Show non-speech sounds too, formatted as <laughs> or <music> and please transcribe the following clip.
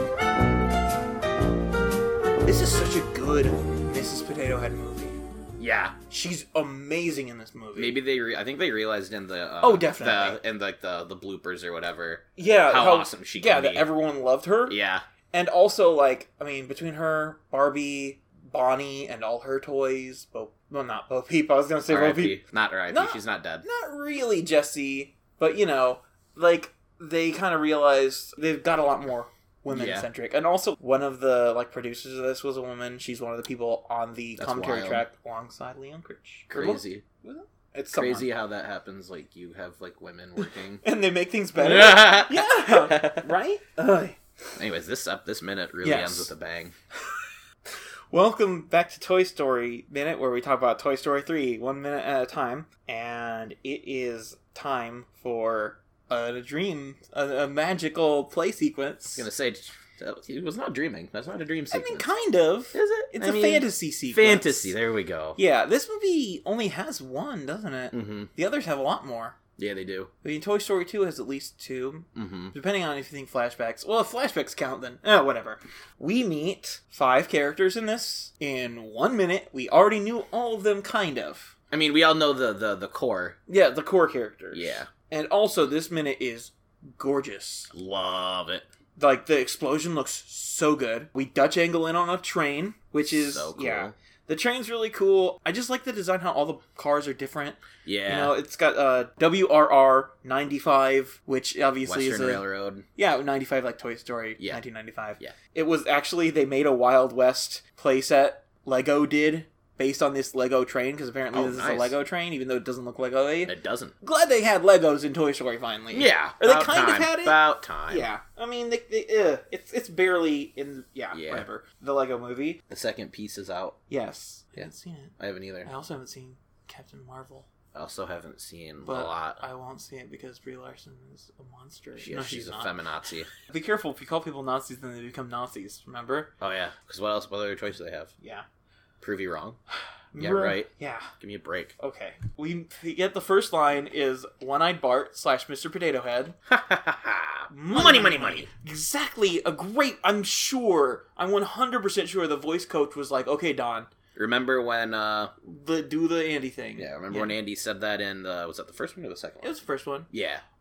This is such a good Mrs. Potato Head movie. Yeah. She's amazing in this movie. Maybe they. Re- I think they realized in the. Uh, Oh, definitely. The, in like the the bloopers or whatever. yeah, how awesome she Yeah, can that be. everyone loved her. Yeah. And also, like, I mean, between her, Barbie, Bonnie, and all her toys, Bo well, not Bo Peep. I was gonna say Bo Peep. R.I.P. Not R.I.P. No. She's not dead. Not really Jesse, but you know, like they kind of realized they've got a lot more women centric. And also, one of the like producers of this was a woman. She's one of the people on the That's commentary wild. track alongside Leon Critch. Crazy. It's someone. Crazy how that happens. Like you have like women working. And they make things <laughs> better. yeah. yeah. Right? Ugh. <laughs> Anyways, this up this minute really Yes. ends with a bang. Welcome back to Toy Story Minute, where we talk about Toy Story 3 one minute at a time. And it is time for a dream, a, a magical play sequence. I was gonna say he was not dreaming. That's not a dream I sequence. mean, kind of. Is it? It's a a fantasy sequence. Fantasy. There we go. Yeah, this movie only has one, doesn't it? Mm-hmm. The others have a lot more. Yeah, they do. I mean, Toy Story 2 has at least two, Mm-hmm. depending on if you think flashbacks. Well, if flashbacks count, then eh, whatever. We meet five characters in this in one minute. We already knew all of them, kind of. I mean, we all know the the the core. Yeah, the core characters. Yeah, and also this minute is gorgeous. love it. Like the explosion looks so good. We Dutch angle in on a train, which is so cool. yeah. The train's really cool. I just like the design how all the cars are different. Yeah. You know, it's got uh WRR 95, which obviously is Western a Railroad. yeah, 95 like Toy Story Yeah. 1995. Yeah. It was actually they made a Wild West playset Lego did based on this Lego train because apparently Oh, this is a nice. Lego train even though it doesn't look Lego. It doesn't. Glad they had Legos in Toy Story finally. Yeah. Or they about kind of time. had it. About time. Yeah, I mean, they, they, uh, it's it's barely in. Yeah, Yeah. whatever. The Lego Movie. The second piece is out. Yes, I Yeah. haven't seen it. I haven't either. I also haven't seen Captain Marvel, I also haven't seen but a lot. I won't see it because Brie Larson is a monster. She- no, she's, she's, a not. feminazi. Be careful if you call people Nazis, then they become Nazis. Remember? Oh yeah. Because what else? What other choice do they have? Yeah. Prove you wrong. Yeah, Remember? right. Yeah. Give me a break. <laughs> Okay. We get the first line is one-eyed Bart slash Mr. Potato Head. money, money, money. Exactly. A great. I'm sure. I'm 100 percent sure the voice coach was like, "Okay, Don, Remember when? uh the do the Andy thing." Yeah. Remember when Andy said that in the was that the first one or the second It one? was the first one. Yeah.